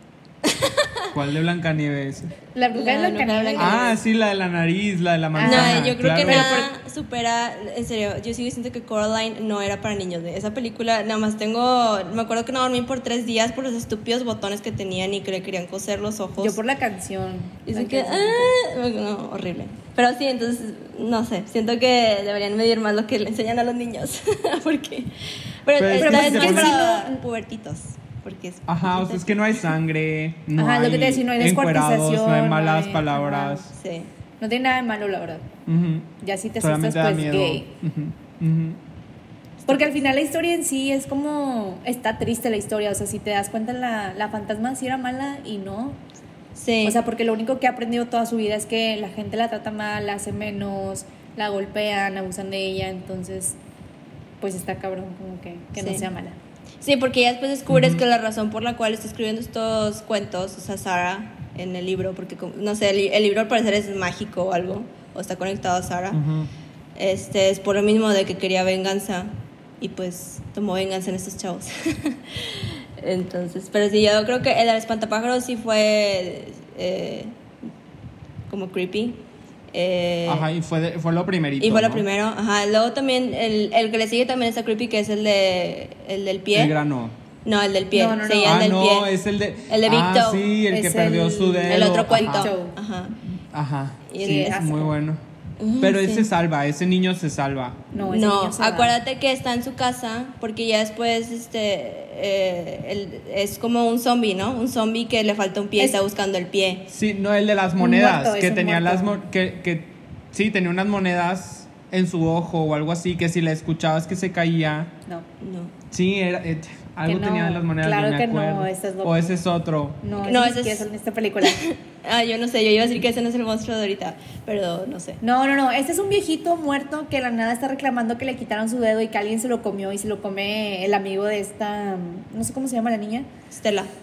¿Cuál de Blancanieves? La La bruja de bruja de Blancanieves. Ah, sí, la de la nariz, la de la manzana. no, yo creo que claro. nada supera, en serio, yo sigo diciendo que Coraline no era para niños. de Esa película, nada más tengo, me acuerdo que no dormí por tres días por los estúpidos botones que tenían y que le querían coser los ojos. Yo por la canción. Dicen Pues La que, canción. "Ah", no, horrible. Pero sí, entonces, no sé, siento que deberían medir más lo que le enseñan a los niños. porque, pero, Pero esta es que es si más te pones- para pubertitos. Porque es Ajá, o sea, es que no hay sangre, no Ajá, hay lo que te decía, no hay encuerados, no hay descuartización, malas no hay- palabras. Sí. No tiene nada de malo, la verdad. Ujú. Ya si te asustas, Solamente da pues miedo. gay. Ujú, ujú. Porque al final la historia en sí es como... Está triste la historia. O sea, si te das cuenta, la, la fantasma sí era mala y no. Sí. O sea, porque lo único que ha aprendido toda su vida es que la gente la trata mal, la hace menos, la golpean, abusan de ella. Entonces, pues está cabrón como que, que Sí. no sea mala. Sí, porque ya después descubres que la razón por la cual está escribiendo estos cuentos, o sea, Sara, en el libro, porque, como- no sé, el, li- el libro al parecer es mágico o algo, o está conectado a Sara, Ujú. este, es por lo mismo de que quería venganza y pues tomó venganza en estos chavos. Entonces, pero sí, yo creo que el del espantapájaro sí fue eh, como creepy. Eh, Ajá, y fue, de- fue lo primerito. y fue lo ¿no? primero, ajá. Luego también, el, el que le sigue también está creepy, que es el, de, el del pie. El grano. No, el del pie. No, no, no. Seguía ah, el del no, pie. es el de. El de Big Ah, Toe. sí, el que Es perdió el- su dedo. El otro Ajá. cuento. Show. Ajá. Ajá. Y el sí, de es asco. muy bueno. Ujú, Pero sí. ese salva, ese niño se salva. No, ese No, niño se va. acuérdate que está en su casa porque ya después este eh, el- es como un zombie, ¿no? Un zombie que le falta un pie y Es- está buscando el pie. Sí, no, el de las monedas. muerto, es que un tenía muerto. las mon- que, que sí, tenía unas monedas en su ojo o algo así, que si la escuchabas que se caía. No. No. Sí, era, et- algo no, tenía de las monedas. claro no me que no, acuerdo. ese es lo- O ese es otro. No, No, no ese es que es- es en esta película. Ah, yo no sé, yo iba a decir que ese no es el monstruo de ahorita, pero no sé. No, no, no. Este es un viejito muerto que de la nada está reclamando que le quitaron su dedo y que alguien se lo comió y se lo come el amigo de esta. No sé cómo se llama la niña. Stella.